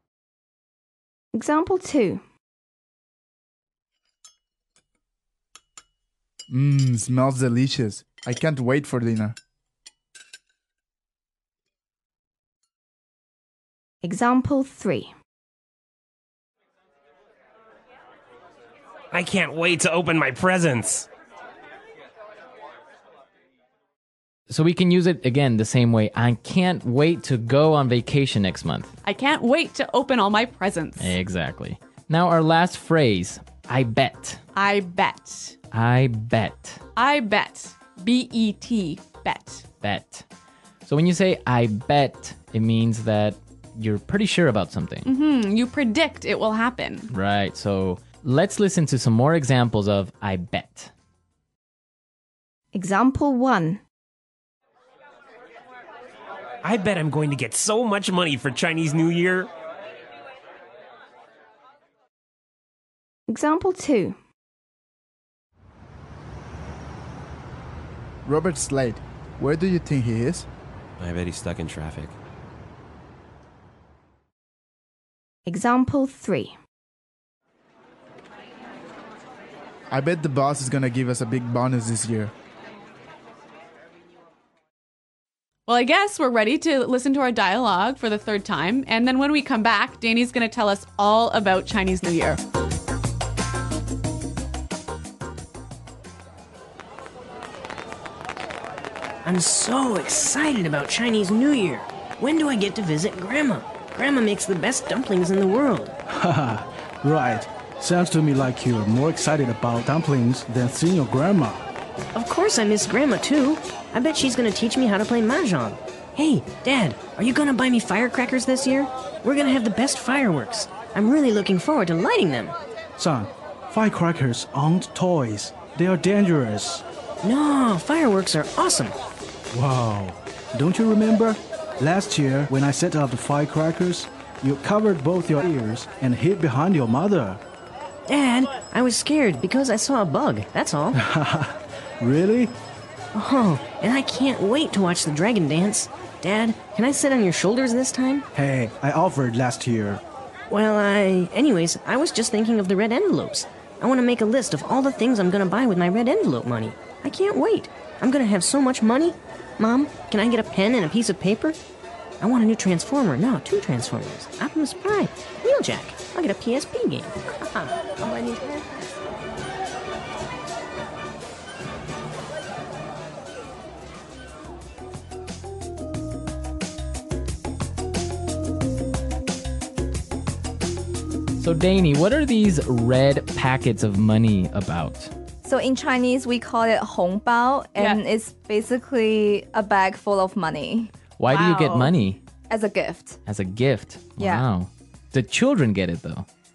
Example 2. Mmm, smells delicious. I can't wait for dinner. Example 3. I can't wait to open my presents. So we can use it again the same way. I can't wait to go on vacation next month. I can't wait to open all my presents. Exactly. Now our last phrase, I bet. I bet. I bet. I bet. B E T, bet. Bet. So when you say I bet, it means that you're pretty sure about something. Hmm, you predict it will happen. Right. So let's listen to some more examples of I bet. Example 1. I bet I'm going to get so much money for Chinese New Year. Example 2. Robert's late, where do you think he is? I bet he's stuck in traffic. Example 3. I bet the boss is gonna give us a big bonus this year. Well, I guess we're ready to listen to our dialogue for the third time. And then when we come back, Danny's going to tell us all about Chinese New Year. I'm so excited about Chinese New Year. When do I get to visit Grandma? Grandma makes the best dumplings in the world. Haha, right. Sounds to me like you're more excited about dumplings than seeing your grandma. Of course, I miss Grandma too. I bet she's gonna teach me how to play mahjong. Hey, Dad, are you gonna buy me firecrackers this year? We're gonna have the best fireworks. I'm really looking forward to lighting them. Son, firecrackers aren't toys. They are dangerous. No, fireworks are awesome. Wow. Don't you remember? Last year, when I set off the firecrackers, you covered both your ears and hid behind your mother. Dad, I was scared because I saw a bug, that's all. Really? Oh, and I can't wait to watch the dragon dance. Dad, can I sit on your shoulders this time? Hey, I offered last year. Well, I. Anyways, I was just thinking of the red envelopes. I want to make a list of all the things I'm gonna buy with my red envelope money. I can't wait. I'm gonna have so much money. Mom, can I get a pen and a piece of paper? I want a new Transformer. No, two Transformers. Optimus Prime. Wheeljack. I'll get a PSP game. I'll buy new So, Danny, what are these red packets of money about? So in Chinese, we call it hongbao, and Yeah. it's basically a bag full of money Why do you get money? as a gift. As a gift. Yeah. Wow. The children get it though.